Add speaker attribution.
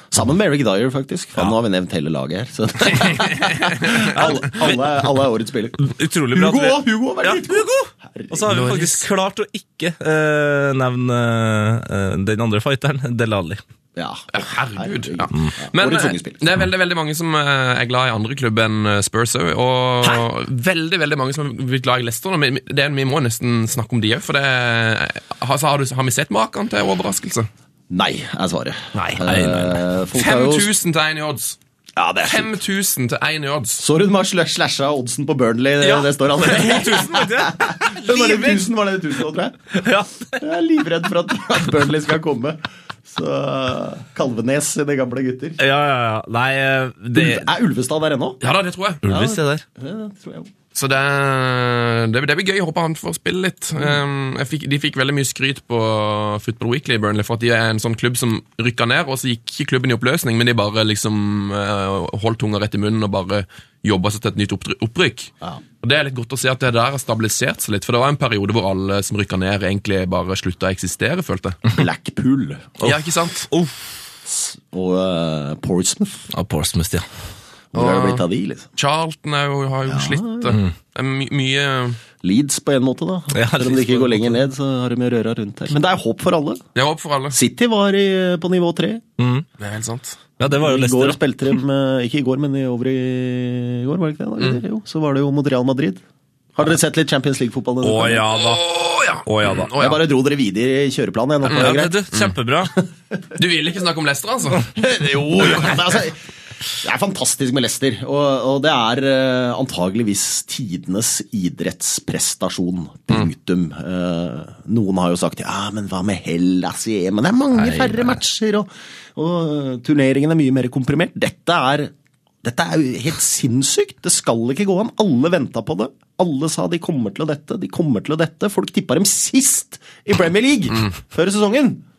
Speaker 1: Sammen med Eric Dyer, faktisk. Faen, Nå har vi nevnt hele laget her. Så. alle, alle, er- alle er årets spiller.
Speaker 2: Utrolig bra. at
Speaker 1: Hugo
Speaker 2: vi-
Speaker 1: også, Hugo har vært
Speaker 2: ja,
Speaker 1: litt god.
Speaker 2: Hugo!
Speaker 1: Herregud.
Speaker 2: Og så har vi faktisk klart å ikke eh, nevne eh, den andre fighteren, Delali.
Speaker 1: Ja.
Speaker 3: Herregud. Ja.
Speaker 1: Mm.
Speaker 3: Men
Speaker 1: årets
Speaker 3: eh,
Speaker 1: unge spiller.
Speaker 3: det er veldig veldig mange som eh, er glad i andre klubb enn eh, Spurs òg. Og veldig veldig mange som er blitt glad i Leicester. nå, men det er- Vi må nesten snakke om de òg, for det er- altså, har, du, har vi sett maken til overraskelse?
Speaker 1: Nei, er svaret.
Speaker 2: Nei, nei, nei, nei.
Speaker 1: Eh, folk har jo-
Speaker 3: 5000 til én i odds!
Speaker 1: Ja, det er sjukt.
Speaker 3: 5000 til 1 i odds.
Speaker 1: Så hun har sl- slasha oddsen på Burnley, det,
Speaker 3: Ja.
Speaker 1: det står allerede.
Speaker 2: 1000, vet du?
Speaker 1: Det var det 1000, var det 1000 nå, tror jeg?
Speaker 2: Ja.
Speaker 1: Jeg er livredd for at, at Burnley skal komme. Så Kalvenes, sine gamle gutter.
Speaker 2: ja, ja, ja. Nei, eh, det
Speaker 1: Ulv- Er Ulvestad der ennå?
Speaker 3: Ja da, det tror jeg.
Speaker 2: Ulvis er der.
Speaker 1: Ja, det tror jeg jo.
Speaker 3: Så det, det, det blir gøy. Jeg håper han får spille litt. Um, jeg fikk, de fikk veldig mye skryt på Football Weekly i Burnley for at de er en sånn klubb som rykka ned, og så gikk ikke klubben i oppløsning, men de bare liksom eh, holdt tunga rett i munnen og bare jobba seg til et nytt oppdry- opprykk.
Speaker 1: Ja.
Speaker 3: Og Det er litt godt å se at det der har stabilisert seg litt, for det var en periode hvor alle som rykka ned, egentlig bare slutta å eksistere, følte jeg.
Speaker 1: Blackpool
Speaker 3: Ja, ikke sant?
Speaker 1: og eh, Portsmouth.
Speaker 2: Ja, Portsmouth, ja.
Speaker 1: Hvor er det blitt av de, liksom?
Speaker 3: Charlton er jo, har jo slitt. det. Det er My, mye
Speaker 1: Leeds på en måte, da.
Speaker 2: Ja,
Speaker 1: Selv om de
Speaker 2: Leeds
Speaker 1: ikke
Speaker 2: på en
Speaker 1: går lenger ned, så har de jo røra rundt her. Men det er håp for alle.
Speaker 3: Det er håp for alle.
Speaker 1: City var i, på nivå tre.
Speaker 3: Det er helt sant.
Speaker 2: Ja, det var
Speaker 1: I
Speaker 2: jo
Speaker 1: går
Speaker 2: Leicester. da.
Speaker 1: spilte de med- Ikke i går, men i over i går, var det ikke det? da?
Speaker 2: Mm.
Speaker 1: Eller, Jo, så var det jo mot Real Madrid. Har dere sett litt Champions League-fotball? denne
Speaker 2: Å
Speaker 1: uka?
Speaker 2: ja da.
Speaker 3: Å ja!
Speaker 2: Å ja da.
Speaker 3: Å,
Speaker 1: Jeg
Speaker 3: ja.
Speaker 1: bare dro dere videre i kjøreplanen. Jeg, nå, for det
Speaker 2: Ja,
Speaker 1: er
Speaker 2: det,
Speaker 1: greit.
Speaker 2: det, kjempebra.
Speaker 3: Du vil ikke snakke om Leicester, altså?
Speaker 1: jo, jo. men Altså, det er fantastisk med Leicester, og, og det er eh, antageligvis tidenes idrettsprestasjon. Punktum.
Speaker 2: Mm.
Speaker 1: Eh, noen har jo sagt ja, men hva med Hellas i EM? Men det er mange færre matcher, og, og turneringen er mye mer komprimert. Dette er dette er jo helt sinnssykt. Det skal ikke gå an. Alle venta på det. Alle sa de kommer til å dette, de kommer til å dette. Folk tippa dem sist i Premier League før sesongen.